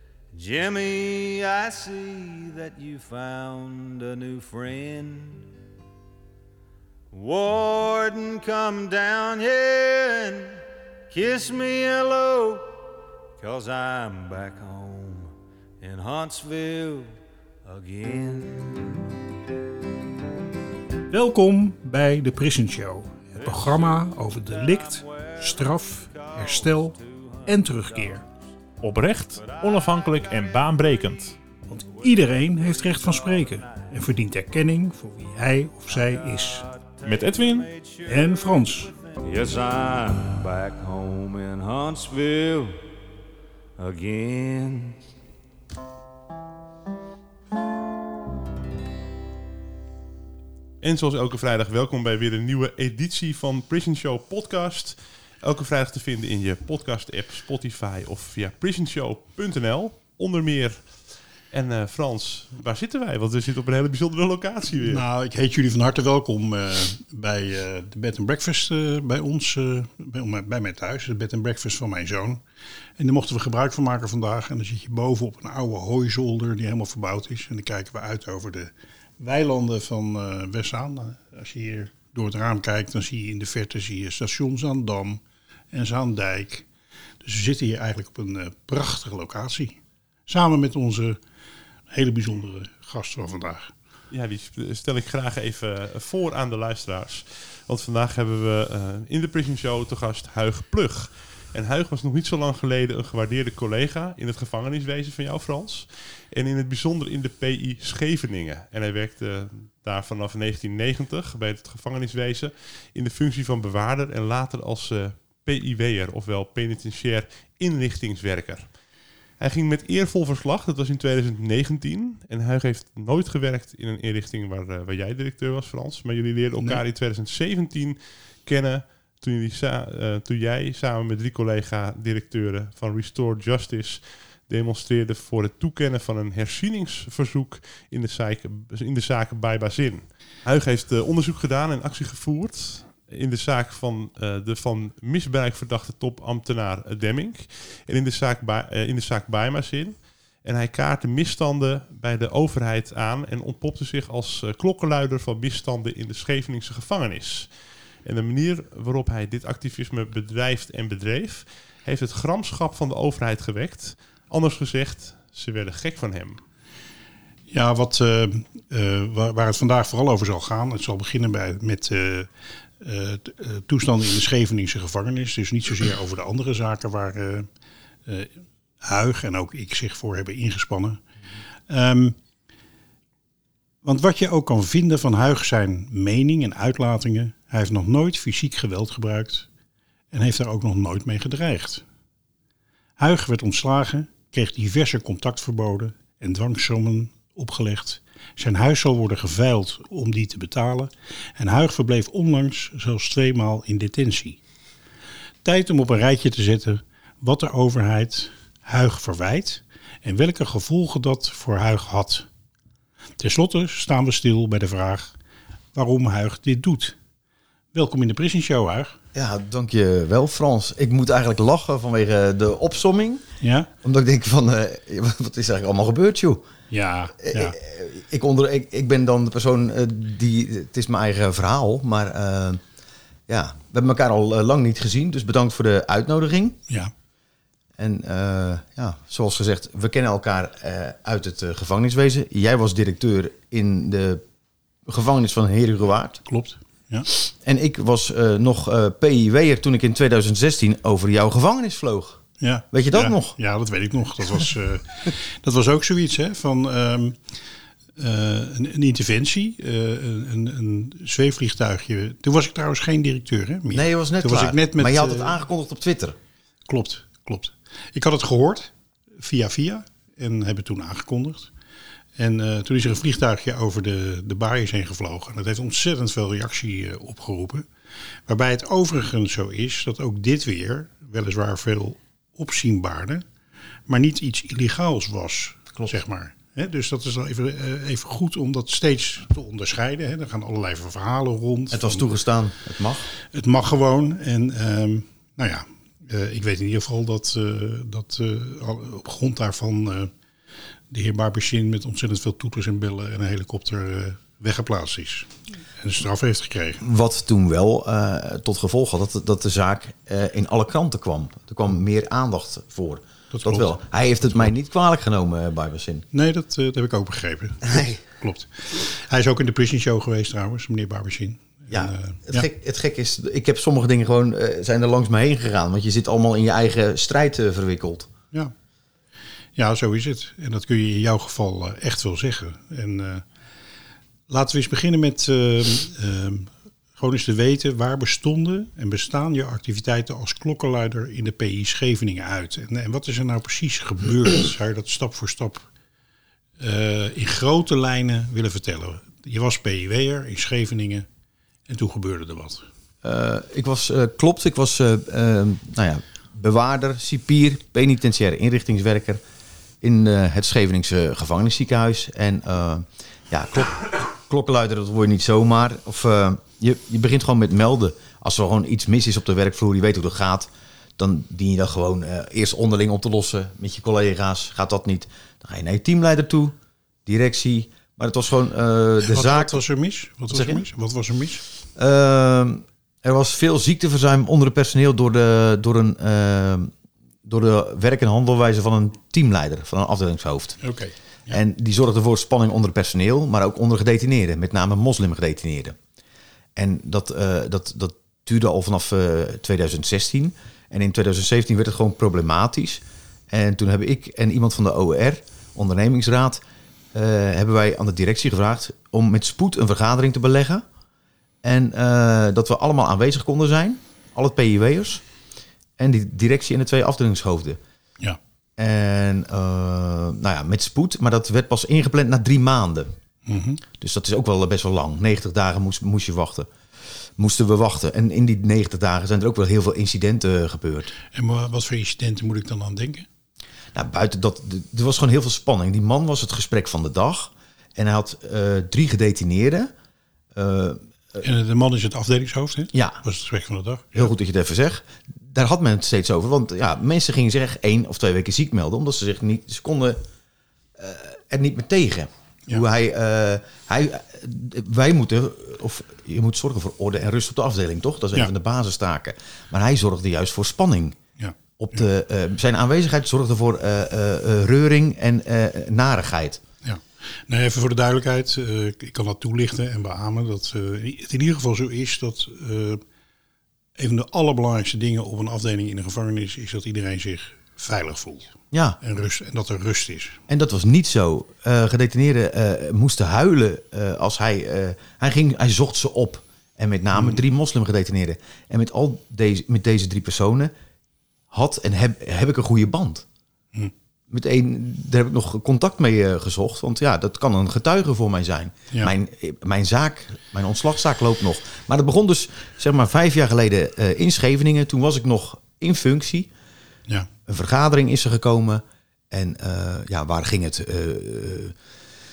Jimmy, I see that you found a new friend. Warden, come down here and kiss me hello, cause I'm back home in Huntsville again. Welkom bij de Prison Show, programma over delict, straf, herstel en terugkeer. Oprecht, onafhankelijk en baanbrekend. Want iedereen heeft recht van spreken en verdient erkenning voor wie hij of zij is. Met Edwin En Frans. Yes, I'm back home in Huntsville again. En zoals elke vrijdag, welkom bij weer een nieuwe editie van Prison Show Podcast. Elke vrijdag te vinden in je podcast-app, Spotify of via prisonshow.nl. Onder meer. En eh, Frans, waar zitten wij? Want we zitten op een hele bijzondere locatie weer. Nou, ik heet jullie van harte welkom eh, bij eh, de bed and breakfast bij ons, bij, bij mij thuis. De bed and breakfast van mijn zoon. En daar mochten we gebruik van maken vandaag. En dan zit je boven op een oude hooizolder die helemaal verbouwd is. En dan kijken we uit over de weilanden van eh Westzaan. Eh, Als je hier door het raam kijkt, dan zie je in de verte zie je station Zaandam en Zaandijk. Dus we zitten hier eigenlijk op een eh, prachtige locatie. Samen met onze hele bijzondere gast van vandaag. Ja, die stel ik graag even voor aan de luisteraars. Want vandaag hebben we eh, in de Prison Show te gast Huig Plug. En Huig was nog niet zo lang geleden een gewaardeerde collega in het gevangeniswezen van jou, Frans. En in het bijzonder in de PI Scheveningen. En hij werkte daar vanaf 1990 bij het gevangeniswezen in de functie van bewaarder en later als eh, PIW'er, ofwel penitentiair inrichtingswerker. Hij ging met eervol verslag, dat was in 2019. En Huig heeft nooit gewerkt in een inrichting waar, eh, waar jij directeur was, Frans. Maar jullie leerden elkaar Nee. in 2017 kennen eh, toen jij samen met drie collega-directeuren van Restore Justice demonstreerde voor het toekennen van een herzieningsverzoek in de, zaken, in de zaken bij Bazin. Huig heeft eh, onderzoek gedaan en actie gevoerd in de zaak van eh, de van misbruik verdachte topambtenaar Demming en in de zaak, bij, in de zaak Bijmazin. En hij kaartte misstanden bij de overheid aan en ontpopte zich als klokkenluider van misstanden in de Scheveningse gevangenis. En de manier waarop hij dit activisme bedrijft en bedreef, heeft het gramschap van de overheid gewekt. Anders gezegd, ze werden gek van hem. Ja, wat, eh, eh, waar, waar het vandaag vooral over zal gaan. Het zal beginnen bij, met eh, toestanden in de Scheveningse gevangenis. Dus niet zozeer over de andere zaken waar Huig en ook ik zich voor hebben ingespannen. Ehm, want wat je ook kan vinden van Huig zijn mening en uitlatingen. Hij heeft nog nooit fysiek geweld gebruikt. En heeft daar ook nog nooit mee gedreigd. Huig werd ontslagen, kreeg diverse contactverboden en dwangsommen opgelegd. Zijn huis zal worden geveild om die te betalen. En Huig verbleef onlangs zelfs tweemaal in detentie. Tijd om op een rijtje te zetten wat de overheid Huig verwijt en welke gevolgen dat voor Huig had. Ten slotte staan we stil bij de vraag waarom Huig dit doet. Welkom in de Prison Show, Huig. Ja, dankjewel Frans. Ik moet eigenlijk lachen vanwege de opsomming. Ja? Omdat ik denk van, eh, wat is eigenlijk allemaal gebeurd, joh? Ja, Eh, ja. eh, Ik, onder, ik, ik ben dan de persoon eh, die... Het is mijn eigen verhaal, maar eh, ja, we hebben elkaar al eh, lang niet gezien. Dus bedankt voor de uitnodiging. ja. En eh, ja, zoals gezegd, we kennen elkaar eh, uit het eh, gevangeniswezen. Jij was directeur in de gevangenis van Herengewaard. Klopt. Ja. En ik was eh, nog eh PIW'er toen ik in 2016 over jouw gevangenis vloog. Ja. Weet je dat Ja, nog? Ja, dat weet ik nog. Dat was, eh, dat was ook zoiets hè, van ehm, eh, een, een interventie, een, een, een zweefvliegtuigje. Toen was ik trouwens geen directeur. Hè, meer. Nee, je was net Toen klaar. was ik net met, maar je had het aangekondigd op Twitter. Klopt, klopt. Ik had het gehoord via via en heb het toen aangekondigd. En eh, toen is er een vliegtuigje over de, de baaiers heen gevlogen. En dat heeft ontzettend veel reactie eh, opgeroepen. Waarbij het overigens zo is dat ook dit weer weliswaar veel opzienbaarder, maar niet iets illegaals was, zeg maar. Dus dat is wel even, eh, even goed om dat steeds te onderscheiden. Hè? Er gaan allerlei verhalen rond. Het was van- toegestaan, het mag. Het mag gewoon. En ehm, nou ja, ik weet in ieder geval dat, dat op grond daarvan de heer Barbechin met ontzettend veel toeters en bellen en een helikopter eh, weggeplaatst is. En straf heeft gekregen. Wat toen wel eh, tot gevolg had dat, dat de zaak eh, in alle kranten kwam. Er kwam meer aandacht voor. Dat, wel. Hij heeft het mij niet kwalijk genomen, Barbersin. Nee, dat, dat heb ik ook begrepen. Nee. Klopt. Hij is ook in de Prison Show geweest trouwens, meneer Barbechin. Ja, En, het, ja. Gek, het gek is, ik heb sommige dingen gewoon, zijn er langs me heen gegaan. Want je zit allemaal in je eigen strijd verwikkeld. Ja. Ja, zo is het. En dat kun je in jouw geval eh, echt wel zeggen. En eh, laten we eens beginnen met eh, eh, gewoon eens te weten waar bestonden en bestaan je activiteiten als klokkenluider in de PI Scheveningen uit. En, en wat is er nou precies gebeurd? Zou je dat stap voor stap eh, in grote lijnen willen vertellen? Je was PIW'er in Scheveningen en toen gebeurde er wat. Ik was, klopt, ik was nou ja, bewaarder, cipier, penitentiaire inrichtingswerker in eh, het Scheveningse gevangenisziekenhuis. En eh, ja, klok, klokkenluider, dat word je niet zomaar. Of, eh, je, je begint gewoon met melden. Als er gewoon iets mis is op de werkvloer, je weet hoe dat gaat, dan dien je dat gewoon eerst onderling op te lossen met je collega's. Gaat dat niet, dan ga je naar je teamleider toe, directie. Maar het was gewoon de wat, zaak. wat was er mis? Wat was er mis? Wat was er mis? Ehm, er was veel ziekteverzuim onder het personeel door de, door een, ehm, door de werk- en handelwijze van een teamleider, van een afdelingshoofd. Oké. Ja. En die zorgde voor spanning onder het personeel, maar ook onder gedetineerden, met name moslimgedetineerden. En dat, eh, dat, dat duurde al vanaf eh, 2016. En in 2017 werd het gewoon problematisch. En toen heb ik en iemand van de OR, ondernemingsraad, eh, hebben wij aan de directie gevraagd om met spoed een vergadering te beleggen. En eh, dat we allemaal aanwezig konden zijn, alle PIW'ers. En die directie en de twee afdelingshoofden. ja. En eh, nou ja, met spoed, maar dat werd pas ingepland na drie maanden. Mhm. Dus dat is ook wel best wel lang. 90 dagen moest, moest je wachten. Moesten we wachten. En in die 90 dagen zijn er ook wel heel veel incidenten gebeurd. En wa- wat voor incidenten moet ik dan aan denken? Nou, buiten dat, er was gewoon heel veel spanning. Die man was het gesprek van de dag. En hij had eh, drie gedetineerden. Eh, En de man is het afdelingshoofd, hè? ja, was het gesprek van de dag. heel goed dat je het even zegt. Daar had men het steeds over. Want ja, mensen gingen zich echt één of twee weken ziek melden. Omdat ze zich niet... Ze konden eh, er niet meer tegen. Ja. Hoe hij, eh, hij... eh, Wij moeten... Of je moet zorgen voor orde en rust op de afdeling, toch? Dat is een Ja. van de basistaken. Maar hij zorgde juist voor spanning. Ja. Op de, eh, zijn aanwezigheid zorgde voor eh, eh, eh, reuring en eh, narigheid. Nee, even voor de duidelijkheid. eh, ik kan dat toelichten en beamen dat eh, het in ieder geval zo is dat eh, een van de allerbelangrijkste dingen op een afdeling in een gevangenis is dat iedereen zich veilig voelt. Ja, En, rust, en dat er rust is. en dat was niet zo. Gedetineerden moesten huilen als hij... hij, ging, hij zocht ze op. En met name drie moslimgedetineerden. En met, al deze, met deze drie personen had en heb, heb ik een goede band. Hm. Met één, daar heb ik nog contact mee eh, gezocht. Want ja, dat kan een getuige voor mij zijn. Ja. Mijn, mijn zaak, mijn ontslagzaak loopt nog. Maar dat begon dus zeg maar vijf jaar geleden eh, in Scheveningen. Toen was ik nog in functie. Ja. Een vergadering is er gekomen. En eh, ja, waar ging het? eh,